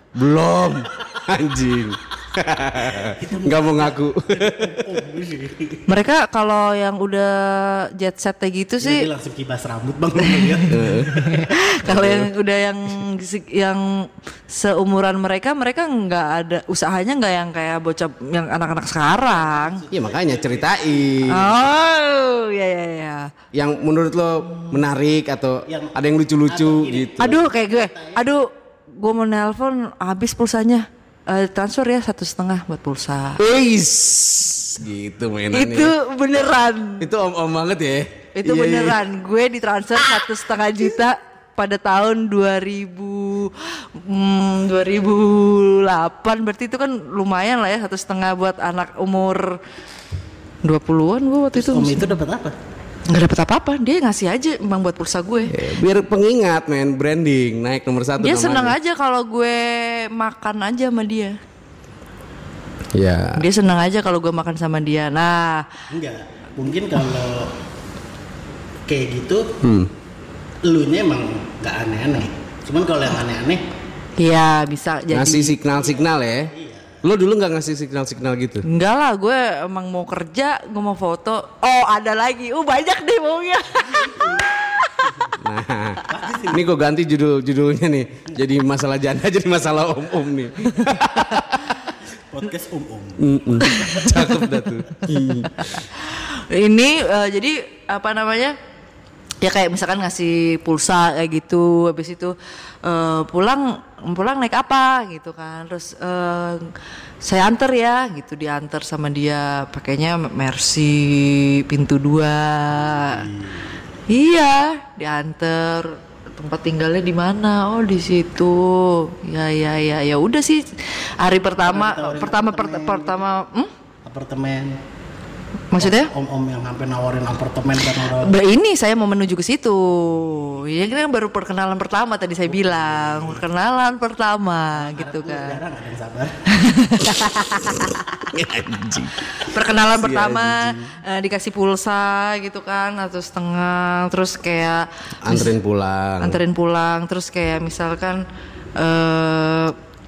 belum. Anjing. Nggak mau ngaku. Mereka kalau yang udah jet set kayak gitu sih, langsung kibas rambut bang kalau yang udah yang yang seumuran mereka, mereka nggak ada usahanya nggak yang kayak bocah yang anak-anak sekarang. Iya makanya ceritain. Oh, ya ya ya. Yang menurut lo menarik atau Yang- ada yang lucu-lucu gitu. Aduh kayak gue, aduh gue mau nelpon habis pulsanya, Eh, transfer ya satu setengah buat pulsa. Wis, gitu mainannya. Itu beneran, Itu om-om banget ya. itu Iya, iya. beneran. Gue ditransfer satu setengah juta pada tahun 2000 hmm, 2008 berarti itu kan lumayan lah ya satu setengah buat anak umur 20-an gue waktu itu Om itu dapat apa? Nggak dapet apa-apa dia ngasih aja emang buat pulsa gue Ya, biar pengingat men, branding naik nomor satu. dia namanya. senang aja kalau gue makan aja sama dia Ya. Dia senang aja kalau gue makan sama dia. Nah, Enggak. Mungkin kalau kayak gitu, Hmm. elunya emang nggak aneh-aneh. Cuman kalau yang aneh-aneh, iya bisa jadi. Ngasih signal-signal ya. Lo dulu nggak ngasih signal-signal gitu? Enggak lah, gue emang mau kerja, gue mau foto. Oh, ada lagi. Oh, banyak deh maunya. Nah, ini gue ganti judul judulnya nih. Jadi masalah janda jadi masalah om-om nih. podcast um-um. Mm-mm. Cakep dah tuh. Ini eh, jadi apa namanya? Ya kayak misalkan ngasih pulsa kayak gitu, habis itu eh, pulang pulang naik apa gitu kan. Terus eh, saya anter ya gitu diantar sama dia pakainya Mercy pintu dua. Iya, diantar tempat tinggalnya di mana? Oh, di situ. Ya ya ya ya udah sih hari pertama pertama per- apartemen pertama hmm? Apartemen. Maksudnya? Om-om yang sampai nawarin apartemen karena udah ini saya mau menuju ke situ. Ya kan baru perkenalan pertama tadi saya bilang, perkenalan pertama gitu kan. jarang ada yang sabar. Perkenalan pertama eh, dikasih pulsa gitu kan atau setengah terus kayak Anterin pulang. anterin pulang terus kayak misalkan eh